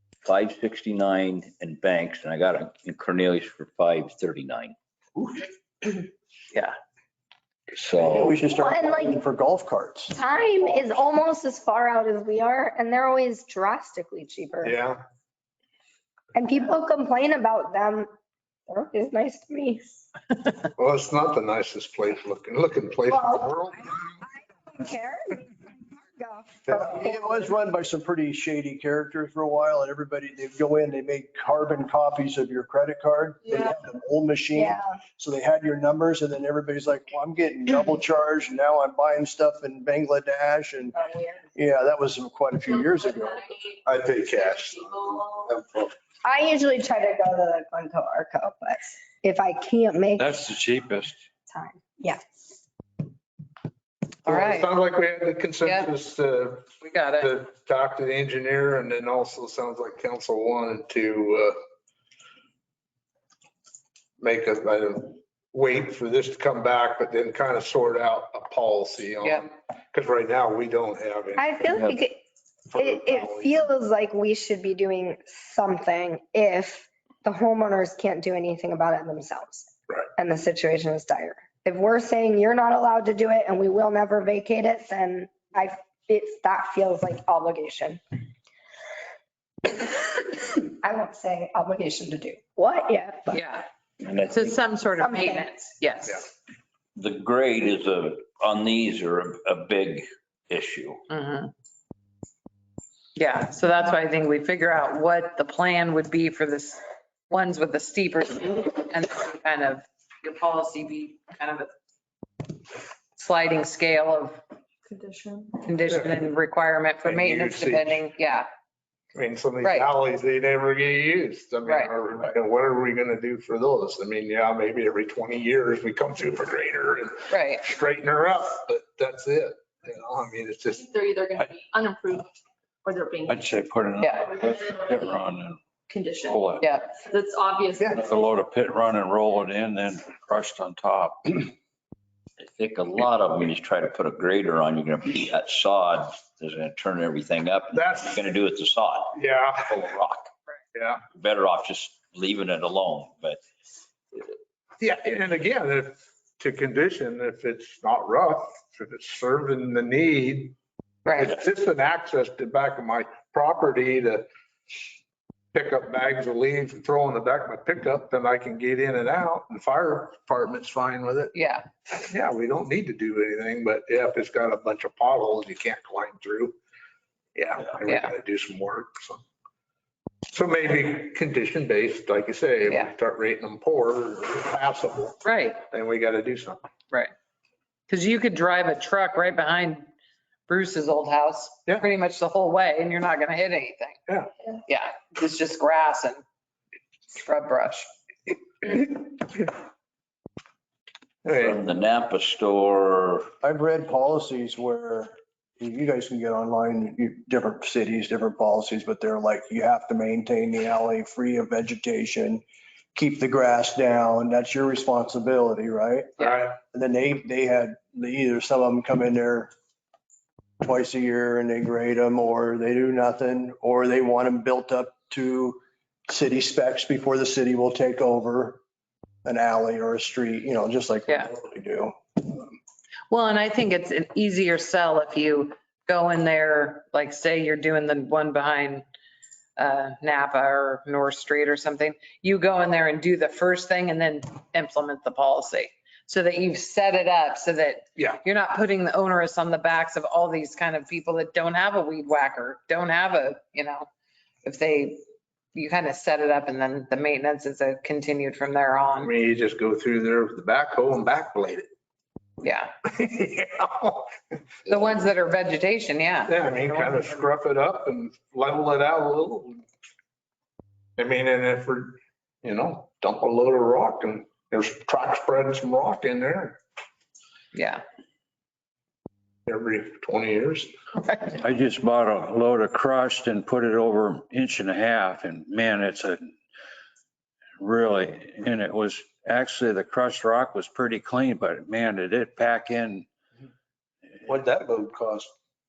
five sixty-nine and Banks, and I got it in Cornelius for five thirty-nine. Yeah. Maybe So, We should start Well, and like- looking for golf carts. Time is almost as far out as we are, and they're always drastically cheaper. Yeah, And people complain about them. They're always nice to me. well, it's not the nicest place looking, looking place in the Well, world. Don't care. It was run by some pretty shady characters for a while and everybody, they'd go in, they make carbon copies of your credit card. They Yeah. had an old machine. Yeah, So they had your numbers and then everybody's like, well, I'm getting double charged and now I'm buying stuff in Bangladesh and oh, weird. yeah, that was quite a few years ago. I pay cash. I usually try to go to the Glencoe Arco, but if I can't make That's the cheapest. time, yeah. All right, Sounds like we had the consensus, uh, we got it. to talk to the engineer and then also sounds like council wanted to, uh, make a, I don't- wait for this to come back, but then kind of sort out a policy on. Because right now we don't have any. I feel like it, it it feels like we should be doing something if the homeowners can't do anything about it themselves. Right. And the situation is dire. If we're saying you're not allowed to do it and we will never vacate it, then I, it, that feels like obligation. I won't say obligation to do what yet, but. Yeah, and I so think some sort of Something. maintenance, yes. the grade is a, on these are a, a big issue. Mhm. Yeah, so that's why I think we figure out what the plan would be for this, ones with the steeper and kind of your policy be kind of a sliding scale of condition. condition and requirement for And maintenance usage. depending, yeah, I mean, some of these Right. alleys, they never get used. I mean, Right. are- and what are we going to do for those? I mean, yeah, maybe every 20 years we come through for grader and right. straighten her up, but that's it. You know, I mean, it's just, They're either going to be unimproved or they're being I'd say put Yeah. another pit run and Oh. conditioned. pull it. That's obvious. Yeah. Put a load of pit run and roll it in, then crushed on top. I think a lot of them, you just try to put a grader on, you're gonna beat that sod, is gonna turn everything up. and That's- You're gonna do it the sod, yeah, full of rock. yeah. Better off just leaving it alone, but Yeah, and again, if, to condition, if it's not rough, if it's serving the need, Right, it's just an access to back of my property to pick up bags of leaves and throw in the back of my pickup, then I can get in and out and fire department's fine with it. yeah, yeah, we don't need to do anything, but yeah, if it's got a bunch of potholes you can't climb through, yeah, we Yeah. gotta do some work, so. So maybe condition based, like you say, if Yeah. we start rating them poor or passable, right. then we gotta do something. Because you could drive a truck right behind Bruce's old house, Yeah. pretty much the whole way, and you're not going to hit anything. Yeah. Yeah, it's just grass and shrub brush. Hey, from the Napa store, I've read policies where you guys can get online, you, different cities, different policies, but they're like, you have to maintain the alley free of vegetation, keep the grass down, that's your responsibility, right? all right, And then they, they had, they either some of them come in there twice a year and they grade them, or they do nothing, or they want them built up to city specs before the city will take over an alley or a street, you know, just like we Yeah. normally do. Well, and I think it's an easier sell if you go in there, like say you're doing the one behind uh, Napa or North Street or something. You go in there and do the first thing and then implement the policy so that you've set it up so that Yeah. you're not putting the onerous on the backs of all these kind of people that don't have a weed whacker, don't have a, you know, if they, you kind of set it up and then the maintenance is uh, continued from there I on. mean, you just go through there with the backhoe and backblade Yeah. it. The ones that are vegetation, yeah. Yeah, I mean, kind of scruff it up and level it out a little. I mean, and if we're, you know, dump a load of rock and there's track spreading some rock in there Yeah. every 20 years. I just bought a load of crushed and put it over an inch and a half and man, it's a really, and it was actually the crushed rock was pretty clean, but man, did it pack in. What'd that load cost?